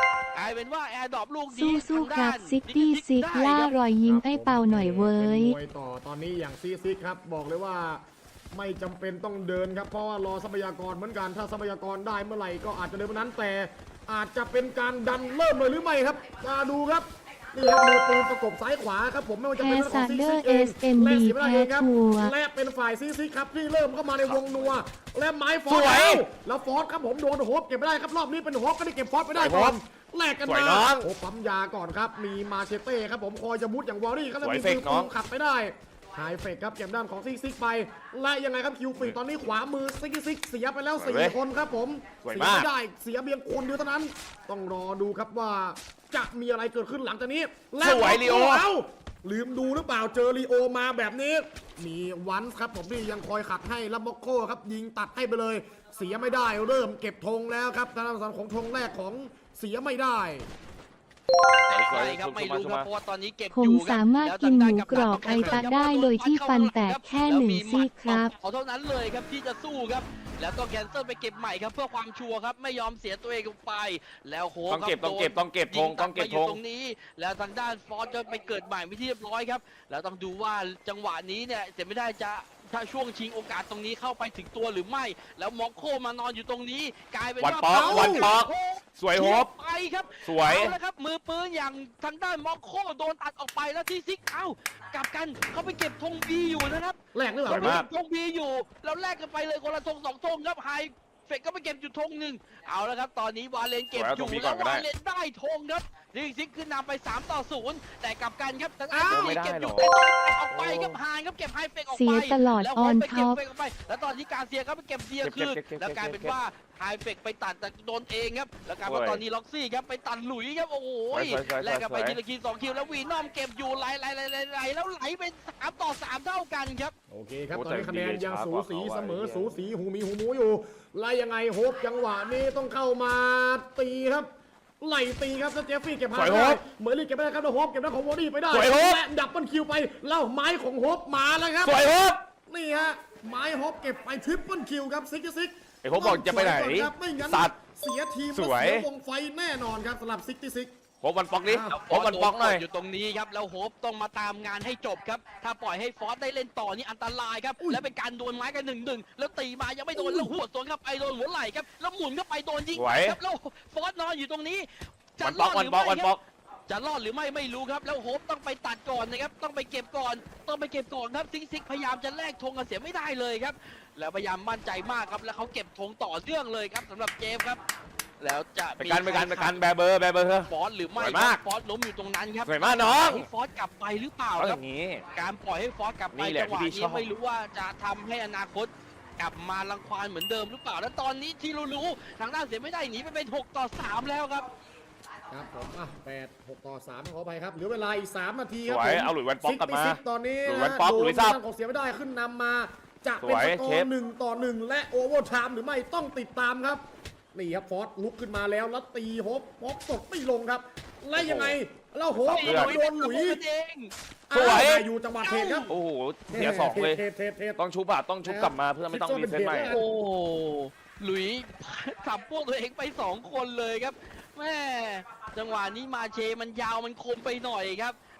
กลายเป็นว่าแอร์ดรอปลูกนี้สู้ทางๆคด้ารับนซิตี้ซิกได้ล่าครับรอยยิ้มไอ้เปาหน่อยเว้ย ป็นมวยต่อตอนนี้อย่างซีซิกครับ บอกเลยว่า ไม่จำเป็นต้องเดินครับ เพราะว่ารอทรัพยากรเหมือนกัน ถ้าทรัพยากรได้เมื่อไหร่ก็อาจจะเดินเมื่อนั้นแต่อาจจะเป็นการดันเริ่มเลยหรือไม่ครับมาดูครับนี่ครับมือปืนประกบซ้ายขวาครับผมไม่ว่าจะเป็นของซีซิกเองแพ้ SMB และสีไม่ได้เองครับแพ้ชัวร์และเป็นฝ่ายซีซิกครับที่เริ่มเข้ามาในวงนัว และไม้ฟอสสวยแล้วแล้วฟอสครับผมโดนโฮปเก็บไม่ได้ครับรอบนี้เป็นโฮปก็ได้เก็บฟอสไม่ได้ก่อนแลกกันสวยมาน้องโอ้ปั๊มยาก่อนครับมีมาเชเต้ครับผมคอยจะมุดอย่างวอลลี่ครับสวยมีเฟกน้องขัดไม่ได้ หายเฟกครับเก็บด้านของซิกซิกไป และยังไงครับคิวปิดตอนนี้ขวามือซิกซิกเสียไปแล้วสวยสี่เว้ยคนครับผมสวยเสียมากไม่ได้เสียเพียงคนเดียวเท่านั้น ต้องรอดูครับว่าจะมีอะไรเกิดขึ้นหลังจากนี้ และสวยลีโอเอ้าลืมดูหรือเปล่าเจอลีโอมาแบบนี้ มีวันส์ครับผมที่ยังคอยขัดให้แล้วบ็อกโคครับยิงตัดให้ไปเลย เสียไม่ได้เริ่มเก็บธงแล้วครับทางด้านของธงแรกของเสียไม่ได้ ใช่ครับไม่รู้ครับเพราะว่าตอนนี้เก็บผอมยู่ครับสามารถแล้วกินหมูทางด้กรอบไอตะได้โดยที่ฟันแตกแค่หนึ่งซี่ครับเขาเท่านั้นเลยครับที่จะสู้ครับ แล้วต้องแคนเซิลไปเก็บใหม่ครับเพื่อความชัวร์ครับไม่ยอมเสียตัวเองลงไป แล้วโหต้องเก็บครับต้องเก็บโดนต้องเก็บธยิงตัต้ดองเก็บมาอธยู่งตรงนี้ แล้วทางด้านฟอสจะไปเกิดใหม่ไม่ที่เรียบร้อยครับ แล้วต้องดูว่าจังหวะนี้เนี่ยเสียไม่ได้จะ ถ้าช่วงชิงโอกาสตรงนี้เข้าไปถึงตัวหรือไม่ แล้วมอกโคมานอนอยู่ตรงนี้ กลายเป็นวันว่าป๊อกเาวันป๊อกโสวยโฮป ไปครับ สวย เอาละครับมือปืนอย่างทางด้านมอกโคโดนตัดออกไปแล้วที่ซิกเอ้ากลับกันเขาไปเก็บธงบีอยู่นะครับแรกหรือเปสวยล่ามาก ธงบีอยู่แล้วแลกกันไปเลยคนละธงสองธงครับไฮเฟกก็ไปเก็บอยู่ธงหนึ่งเอาแล้วครับ ตอนนี้วาเลนเก็บอยู่สวยเอาธงนี้ก่แล้อนก็ได้ววาเลนได้ธงครับ ดิซิกขึ้นนำไป 3 ต่อ 0 แต่กลับกันครับทางด้านอ้าวนี้เก็บอยู่ไม่แต่ได้โดนตัดออกไปหรอครับไฮครับเก็บไฮเฟกออกเสีไปยตลอดแล้วอโฮอปนไปท็เก็บอปเฟกออกไป แล้วตอนนี้การเซียครับไปเก็บเบียร์เก็บคืนเก็บเก็บแล้วกลายเป็นเก็บว่าไฮเฟกไปตัดแต่โดนเองครับ แล้วกลายว่าโอ้ยตอนนี้ล็อกซี่ครับไปตัดหลุยครับโอ้โหสวยสวยสวยแลกกันไปสวยทีละคิวสองคิวแล้ววีนอมเก็บอยู่ไหลไหลไหลไหลไหลแล้วไหลเป็นสามต่อสามเท่ากันครับโอเคครับโอ้ตอนนี้แต่คะแนนยังช้ากสูว่าสีเขาอะเสมอไอ้เหี้ยสูสีหูมีหูหมูอยู่ไล่ยังไงโฮปจังหวะนี้ต้องเข้ามาตีครับ ไล่ตีครับแล้วเจฟฟี่เก็บสหาวยยโฮได้ปเหมือนรีเก็บไม่ได้ครับแล้วโฮปเก็บได้ของโวดี้ไปได้สวยโฮป และดับเบิลคิวไปแล้วไม้ของโฮปมาแล้วครับ สวยโฮป นี่ฮะไม้โฮปเก็บไปทริปเปิลคิวครับซิกซิกไอ้โฮปบอกจะไปไหนครับไม่งั้นสัตว์เสียทีมสและวย เสียวงไฟแน่นอนครับสำหรับซิกซิก โฮปวันป๊อกดิอ้าวโฮปวันป๊อกหน่อยอยู่ตรงนี้ครับแล้วโฮปต้องมาตามงานให้จบครับ ถ้าปล่อยให้ฟอสได้เล่นต่อนี่อันตรายครับอุ้ยและเป็นการโดนไม้กันหนึ่งหนึ่งแล้วตีมายังไม่โดนอุ้ยแล้วหัวดสวนเข้าไปโดนหัวไหล่ครับแล้วหมุนเข้าไปโดนยิงสวยครับแล้วฟอสนอนอยู่ตรงนี้จะวันรป๊ออกดหวันรือป๊อกไม่วันคป๊รัอบกจะรอดหรือไม่ไม่รู้ครับแล้วโฮปต้องไปตัดก่อนนะครับต้องไปเก็บก่อน ต้องไปเก็บก่อนครับซิกซิกพยายามจะแลกธงกันเสียไม่ได้เลยครับ แล้วพยายามมั่นใจมากครับแล้วเขาเก็บธงต่อเนื่องเลยครับสำหรับเจฟครับ แล้วจะไปกันมีไปกันใคไปรกันแบร์เบอร์แบร์เบอร์ฟอสหรือไม่สวยคมารักบฟอสล้มอยู่ตรงนั้นครับสวยมากน้องให้ฟอสกลับไปหรือเปล่าเอาคอรับ ย่างนี้ การปล่อยให้ฟอสกลับไปนี่แหละจังหวะที่พี่ชนี้อบ ไม่รู้ว่าจะทำให้อนาคตกลับมารังควานเหมือนเดิมหรือเปล่า แล้วตอนนี้ที่รู้ๆทางด้านเสียไม่ได้หนีไปเป็น 6 ต่อ 3 แล้วครับ ครับผมอะแปดหกต่อสามขอไปครับ เหลือเวลาอีกสามนาทีครัสบวยผมเอาหลุยส์แวนป๊อกกลับมา ซิซิตอนนี้หลุยส์นะแวนป๊อกโดหลุนยส์ซับทางของเสียไม่ได้ขึ้นนำมา จะเป็นสวยสกอเชฟร์หนึ่งต่อหนึ่งและโอเวอร์ไทม์หรือไม่ต้องติดตามครับ นี่ครับฟอสลุกขึ้นมาแล้วแล้วตีโฮปโฮปตกไม่ลงครับและยังไงแล้วโฮปเลือดโดนหลุยเองสวยอ่าอยู่จังหวะเทรดครับโอ้โหเสียสองเลยเทรดเทรดเทรดต้องชุบอะต้องชุบกลับมาเพื่อไม่ต้องรีเซ็ตใหม่คิดว่าเป็นเพจโอ้หลุยสับพวกตัวเองไป2คนเลยครับแม่จังหวะนี้มาเชมันยาวมันคมไปหน่อยครับ